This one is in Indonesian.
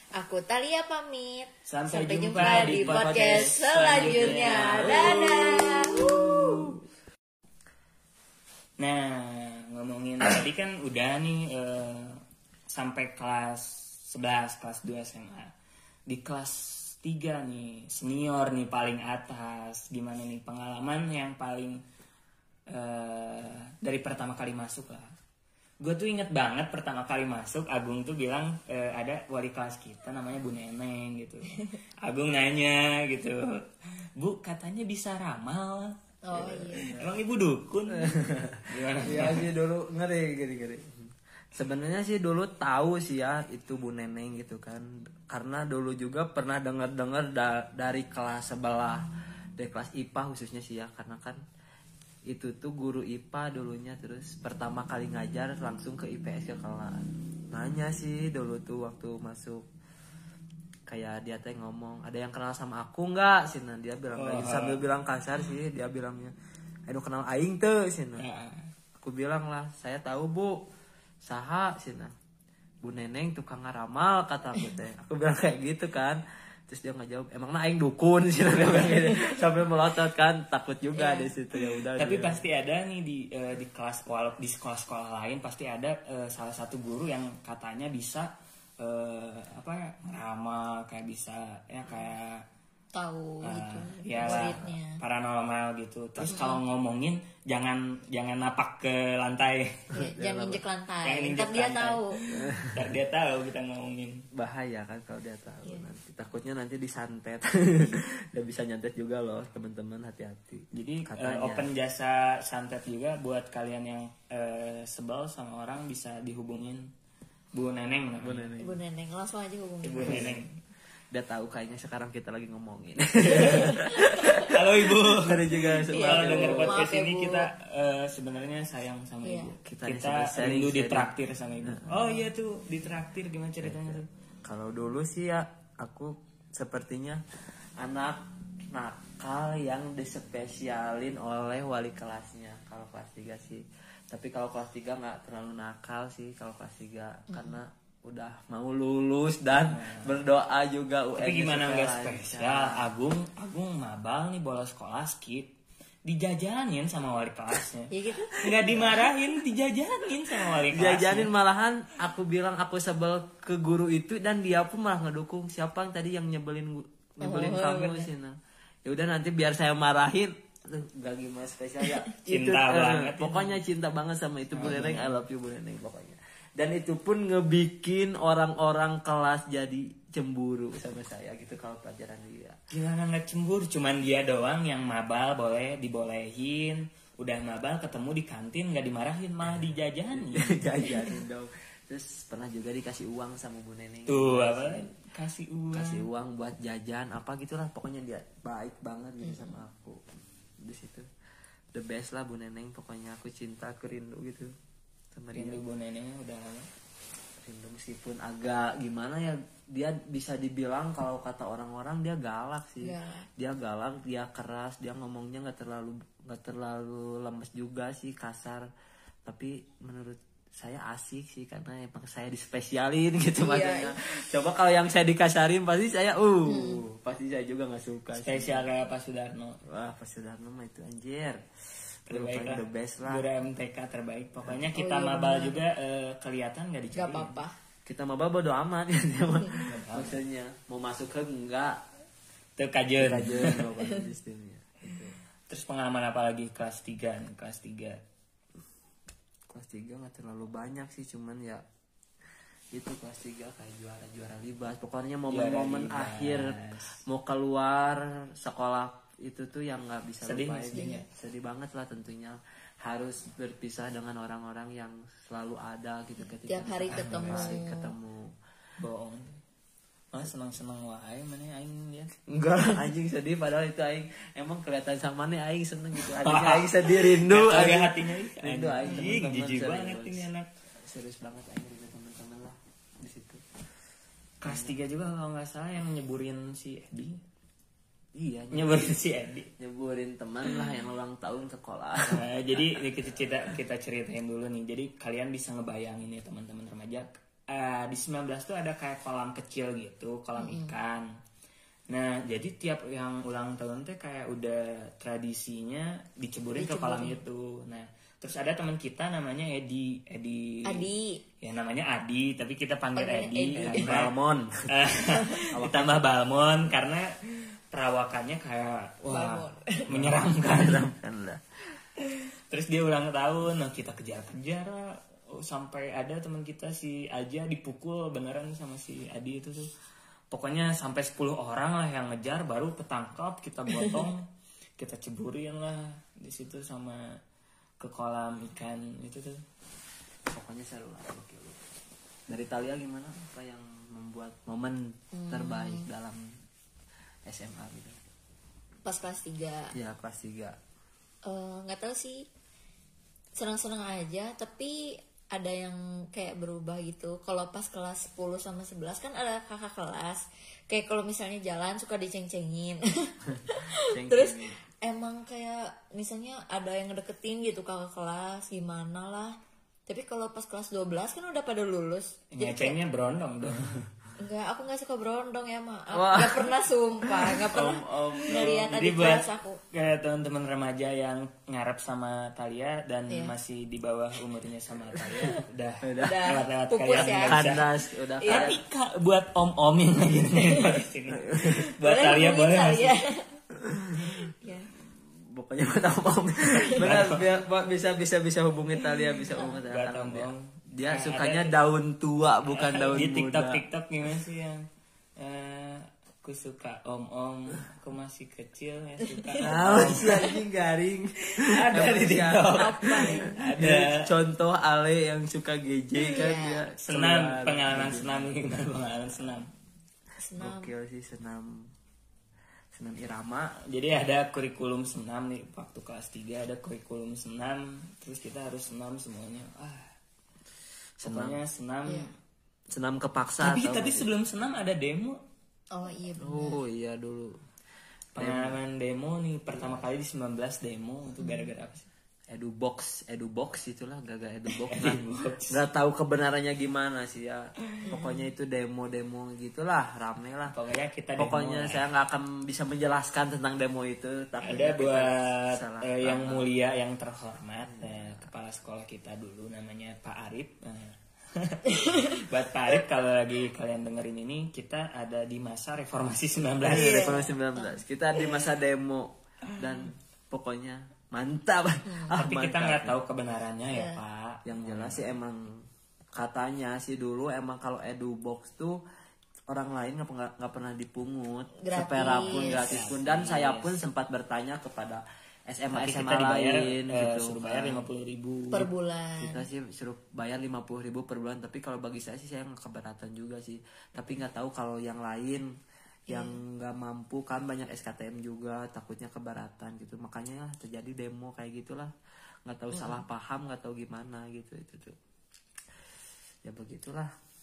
Aku Talia pamit. Sampai Sampai jumpa jumpa di di podcast podcast selanjutnya. Dadah. Nah, ngomongin tadi kan udah nih eh, sampai kelas 11, kelas 2 SMA. Di kelas 3 nih, senior nih paling atas. Gimana nih pengalaman yang paling eh, dari pertama kali masuk lah. Gue tuh inget banget pertama kali masuk Agung tuh bilang eh, ada wali kelas kita namanya Bu Neneng gitu. Agung nanya gitu, Bu katanya bisa ramal. Oh iya. Emang ibu dukun? Gimana? Iya sih dulu ngeri ngeri ngeri. Sebenarnya sih dulu tahu sih ya itu Bu Neneng gitu kan. Karena dulu juga pernah dengar-dengar da- dari kelas sebelah, dari kelas IPA khususnya sih ya karena kan itu tuh guru IPA dulunya terus pertama kali ngajar langsung ke IPS ke kelas. Nanya sih dulu tuh waktu masuk kayak dia teh ngomong ada yang kenal sama aku nggak sih nah dia bilang gitu. sambil bilang kasar sih dia bilangnya aduh kenal aing tuh sih nah aku bilang lah saya tahu bu saha cina bu neneng tukang ngaramal kata aku teh. Aku bilang kayak gitu kan. Terus dia nggak jawab emang nah aing dukun sih gitu. sambil melotot kan takut juga di situ. Ya udah Tapi dia. pasti ada nih di eh, di kelas walau di sekolah-sekolah lain pasti ada eh, salah satu guru yang katanya bisa eh, apa ya ramal kayak bisa ya kayak Tahu eh, gitu. ya lah, muridnya. paranormal gitu. Terus kalau ngomongin jangan jangan napak ke lantai. Ya, Jangan injek lantai. Jangan injek dia lantai. tahu. Ntar dia tahu kita ngomongin. bahaya kan kalau dia tahu Iya. nanti takutnya nanti disantet dia bisa nyantet juga loh teman-teman hati-hati Jadi Katanya. open jasa santet juga buat kalian yang eh, sebel sama orang bisa dihubungin Bu Neneng. Bu Neneng. Ibu Neneng langsung aja hubungin. Ibu Neneng. Dia tahu kayaknya sekarang kita lagi ngomongin Halo Ibu. Ngeri juga Kalau dengar podcast Maaf ini kita eh, sebenarnya sayang sama Iya. Ibu. Kita Kita, rindu ditraktir sama Ibu. Oh iya tuh ditraktir gimana ceritanya tuh? Kalau dulu sih ya aku sepertinya anak nakal yang dispesialin oleh wali kelasnya kalau kelas 3 sih. Tapi kalau kelas 3 nggak terlalu nakal sih kalau kelas 3 karena udah mau lulus dan berdoa juga UN Tapi gimana nggak spesial? Agung, Agung mabal nih bola sekolah skip. Dijajanin sama wali kelasnya. Ya gitu. Nggak dimarahin, dijajanin sama wali kelasnya. Diajarin malahan aku bilang aku sebel ke guru itu dan dia pun malah ngedukung siapa yang tadi yang nyebelin nyebelin Oh, kamu sih nah. Ya udah nanti biar saya marahin gak gimana spesial ya Cinta Itu, eh, banget. pokoknya cinta banget sama itu Bu Neneng I love you Bu Neneng pokoknya dan itu pun ngebikin orang-orang kelas jadi cemburu sama saya gitu kalau pelajaran dia Gimana nggak cemburu? Cuman dia doang yang mabal boleh dibolehin. Udah mabal ketemu di kantin nggak dimarahin malah dijajanin. jajanin dong terus pernah juga dikasih uang sama Bu Neneng Tuh apa? Kasih uang. kasih uang buat jajan apa gitulah pokoknya dia baik banget gitu sama aku di situ the best lah bu neneng pokoknya aku cinta aku rindu gitu sama Rindu bu neneknya udah lama. rindu meskipun agak gimana ya dia bisa dibilang kalau kata orang-orang dia galak sih Galak. dia galak dia keras dia ngomongnya nggak terlalu nggak terlalu lemes juga sih kasar tapi menurut saya asik sih karena emang saya dispesialin gitu Iya. maksudnya coba kalau yang saya dikasarin pasti saya uh pasti saya juga nggak suka sih. Spesial kayak Pak Sudarno. wah pas sudah mah itu anjir Terbaik lah. the best lah Guru MTK terbaik. Pokoknya kita mabal juga eh, kelihatan nggak dicari. Gak apa-apa. kita mah bodo amat ya mah. maksudnya mau masuk ke enggak Tuh kajen. sistemnya Gitu. Terus pengalaman apa lagi kelas 3 nih, kelas 3. kelas 3 nggak terlalu banyak sih cuman ya itu kelas 3 kayak juara-juara libas pokoknya momen-momen akhir mau keluar sekolah itu tuh yang nggak bisa Sedih, lupain sedih ya? sedih banget lah tentunya harus berpisah dengan orang-orang yang selalu ada gitu ketika Tiap hari kita ketemu. masih ketemu bohong Mah senang-senang wae mana aing ya. enggak anjing sedih padahal itu aing emang kelihatan sama nih aing seneng gitu anjing aing sedih rindu anjing. hatinya rindu aing teman-teman, jijik banget ini anak. serius banget aing rindu teman-teman lah di situ Kelas 3 juga kalau nggak salah yang nyeburin si Edi. Iya Nyeburin si Edi. nyeburin teman lah yang ulang tahun sekolah Nah, jadi kita cerita kita ceritain dulu nih. Jadi kalian bisa ngebayangin ya teman-teman remaja. Eh, di 19 tuh ada kayak kolam kecil gitu, kolam ikan. Nah, jadi tiap yang ulang tahun teh kayak udah tradisinya diceburin ke kolam itu. Nah, terus ada teman kita namanya Edi, Edi. Adi Ya namanya Adi, tapi kita panggil Edi. Edi. Balmon Eh, ditambah Balmon karena perawakannya kayak wah menyeramkan. kan lah Terus dia ulang tahun, nah kita kejar-kejar oh, sampai ada teman kita si Aja dipukul beneran sama si Adi itu tuh. Pokoknya sampai 10 orang lah yang ngejar baru ketangkap, kita gotong, kita ceburin lah di situ sama ke kolam ikan itu tuh. pokoknya seru lah dari Talia gimana apa yang membuat momen terbaik dalam SMA gitu. Pas kelas 3 ya kelas 3 Eh, nggak tahu sih. Senang-senang aja tapi ada yang kayak berubah gitu. Kalau pas kelas 10 sama 11 kan ada kakak kelas. Kayak kalau misalnya jalan suka diceng-cengin. Terus emang kayak misalnya ada yang ngedeketin gitu kakak kelas gimana lah. Tapi kalau pas kelas 12 kan udah pada lulus. Jadi kayak, Ngecengnya berondong dong. enggak aku nggak suka berondong ya maaf Wah. nggak pernah sumpah nggak pernah om, ngeliat Jadi adik buat kelas aku kayak teman-teman remaja yang ngarep sama Talia dan Iya. masih di bawah umurnya sama Talia udah Udah lewat-lewat pupus kalian ya. kandas udah Iya. Tapi Kak, buat om-om yang lagi di sini. buat Talia boleh nggak Talia. sih? ya pokoknya buat om benar bisa bisa bisa hubungi Talia bisa hubungi Buat Talia om-om. Dia sukanya ada- daun tua bukan daun di TikTok muda TikTok gimana sih yang eh, aku suka om-om, aku masih kecil ya suka. Ah, si anjing garing. Ada di TikTok. apa Ada Contoh Ale yang suka GJ kan Iya. dia senam keluar. pengalaman senam gimana pengalaman senam. senam Gokil sih senam senam irama. Jadi ada kurikulum senam nih waktu kelas 3 ada kurikulum senam terus kita harus senam semuanya. Ah. Pokoknya senam. Iya. Senam kepaksa Tapi tapi sebelum senam ada demo. oh iya benar Oh iya dulu. Pengalaman demo nih pertama kali di 19 demo itu gara-gara apa sih? Edu box, edu box itulah gagal edu box nggak tahu kebenarannya gimana sih ya. Pokoknya itu demo-demo gitulah, rame lah. Pokoknya kita demo. Pokoknya saya nggak akan bisa menjelaskan tentang demo itu. Tapi ada buat salah eh, yang mulia yang terhormat eh, kepala sekolah kita dulu namanya Pak Arif. Nah, buat Pak Arif kalau lagi kalian dengerin ini kita ada di masa reformasi 19 Iya, reformasi 19. Kita di masa demo dan pokoknya mantap. Ah, Tapi kita mantap. nggak tahu kebenarannya ya Pak. Yang jelas sih emang katanya sih dulu emang kalau edu box tuh orang lain nggak pernah dipungut Gratis. sepera pun gratis pun dan saya pun sempat bertanya kepada SMA Tapi SMA kita dibayar lain eh, gitu suruh bayar kan. 50 ribu. per bulan. Kita sih suruh bayar 50.000 ribu per bulan tapi kalau bagi saya sih saya nggak keberatan juga sih. Tapi nggak tahu kalau yang lain yang nggak mampu kan banyak SKTM juga takutnya keberatan gitu. Makanya terjadi demo kayak gitulah. Nggak tahu salah paham nggak tahu gimana gitu itu tuh. Ya begitulah